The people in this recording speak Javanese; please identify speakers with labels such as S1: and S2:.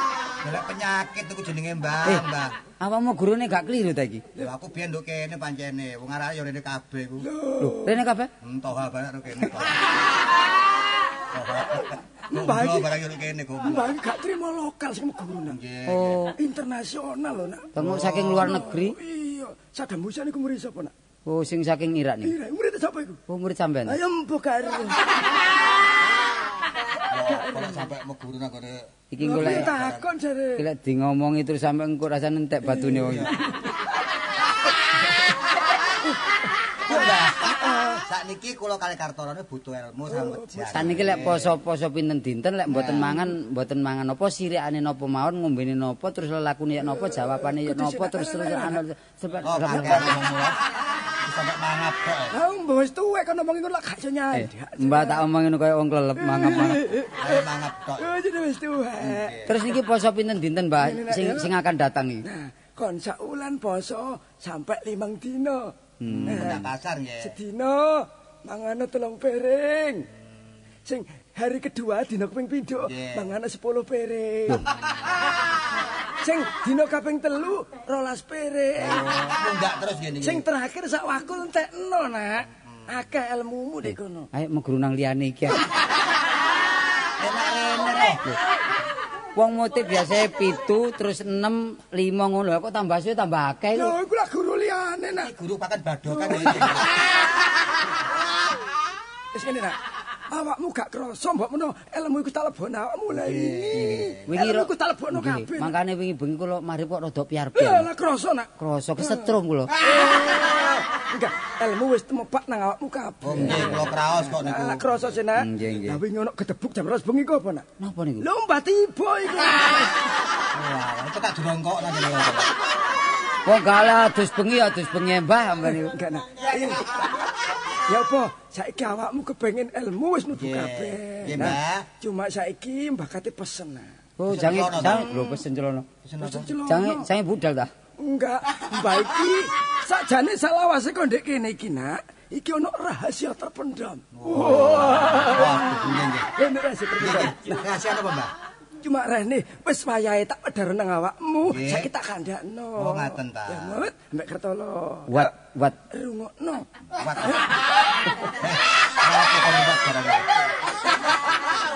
S1: Golek penyakit iku jenenge Mbak,
S2: Eh,
S1: Mbak.
S2: awakmu gurune gak keliru ta iki?
S1: Lho aku biyen nduk kene pancene, wong arek yo rene kabeh iku. Hmm,
S2: Lho, rene kabeh?
S1: Entah apa nek rene kene.
S3: Mbak
S1: Mbak
S3: iki-
S1: barang yo kene kok.
S3: Mbah iki gak trimo lokal sing guru nang.
S1: Nggih.
S2: Oh,
S3: Internasional lho, Nak.
S2: temu saking luar negeri.
S3: Iya, Saddam Hussein iku murid sapa, Nak?
S2: Oh, sing saking Irak niku.
S3: Ira, murid sapa iku?
S2: Oh, murid sampean.
S3: Ayo mbok karo.
S1: Kalau sampe meguru nang kene.
S2: Iki golek
S3: takon jare.
S2: golek di ngomongi terus sampe engko rasane entek batune wong. iki.
S1: Sakniki kula kali kartorane butuh ilmu sambet jan.
S2: Saniki lek poso-poso pinten dinten lek mboten mangan mboten mangan apa sirikane napa mawon ngombene napa terus lelakune ya napa jawabane ya napa terus terus anu sebab
S1: Oh, kakek ngomong mulu. Sampe mangap eh. kok.
S3: Ah, mbah wis tuwek kon ngomong iku lak gak iso
S2: Eh,
S3: nyandak.
S2: Mbak tak omongin kaya wong klelep mangap-mangap.
S1: Ayo mangap tok.
S3: Oh, jadi wis tuwek.
S2: Terus niki poso pinten dinten, Mbak? Sing sing akan datang iki.
S3: Nah, kon saulan poso sampai limang dino. Nah,
S1: Ndak kasar nggih.
S3: sedino mangano telung piring. Sing hari kedua dino kaping pindho
S1: Nggih.
S3: mangano 10 piring. Sing dino kaping telu rolas piring.
S4: Oh,
S1: Mundak terus ngene iki.
S3: Sing terakhir sak wakul entekno, Nak. Akeh ilmumu dek kono.
S2: Ayo meguru nang liyane iki.
S1: Enak-enak.
S2: Wong mote biasane 7 terus 6 5 ngono. Lah, Kok tambah suwe tambah akeh kok.
S3: Lho, iku lak guru liyane, Nak.
S1: Guru pakan badokan ngene.
S3: Wis ngene nak. Awakmu gak krasa mbok meno ilmu iku tak lebokno awakmu lha iki. Ilmu
S2: ro-
S3: iku tak lebokno
S2: Nggih,
S3: kabeh.
S2: Mangkane wingi bengi kula mari kok rada
S3: Lha
S2: piar-piar.
S3: lha krasa nak. Ah,
S2: Krasa kesetrum kula.
S3: Enggak, ilmu wis temebak nang awakmu
S1: Oh
S3: kabeh.
S1: nggih, kula kraos kok niku.
S3: Lha krasa sih nak.
S2: Oh, Nggih, nggih.
S3: Lah wingi ono gedebuk jam 12 bengi ku apa nak?
S2: Napa niku?
S3: Lho mbah tiba iku.
S2: Ah.
S1: Wah, itu tak durongkok nang kene.
S2: Wong kalah adus bengi adus bengi mbah sampean niku.
S3: Enggak nak. Ini. Ya apa? Saiki awakmu kepengin ilmu wis nuju
S1: Nggih.
S3: kabeh.
S1: Nggih,
S3: Nah,
S1: Mbah.
S3: Cuma saiki mbah kate pesen nak.
S2: Oh,
S1: Pesen
S2: jange
S1: celono,
S2: jange lho pesen celono.
S3: Pesen celono.
S2: Jange jange budal ta.
S3: Enggak, Mbak iki sakjane salawase kok ndek kene iki, Nak. Iki ono rahasia terpendam.
S1: Oh. Wah, nggih nggih.
S3: Ono rahasia terpendam.
S1: Nggih. Rahasia apa, Mbak?
S3: Cuma rene wis wayahe tak pedharo nang awakmu,
S1: Nggih.
S3: saiki tak kandhakno.
S1: Oh, ngaten ta.
S3: Ya mulut mbek kertolo.
S2: Wat wat.
S3: Rungokno.
S1: Kuat. Aku kon kuat jarang.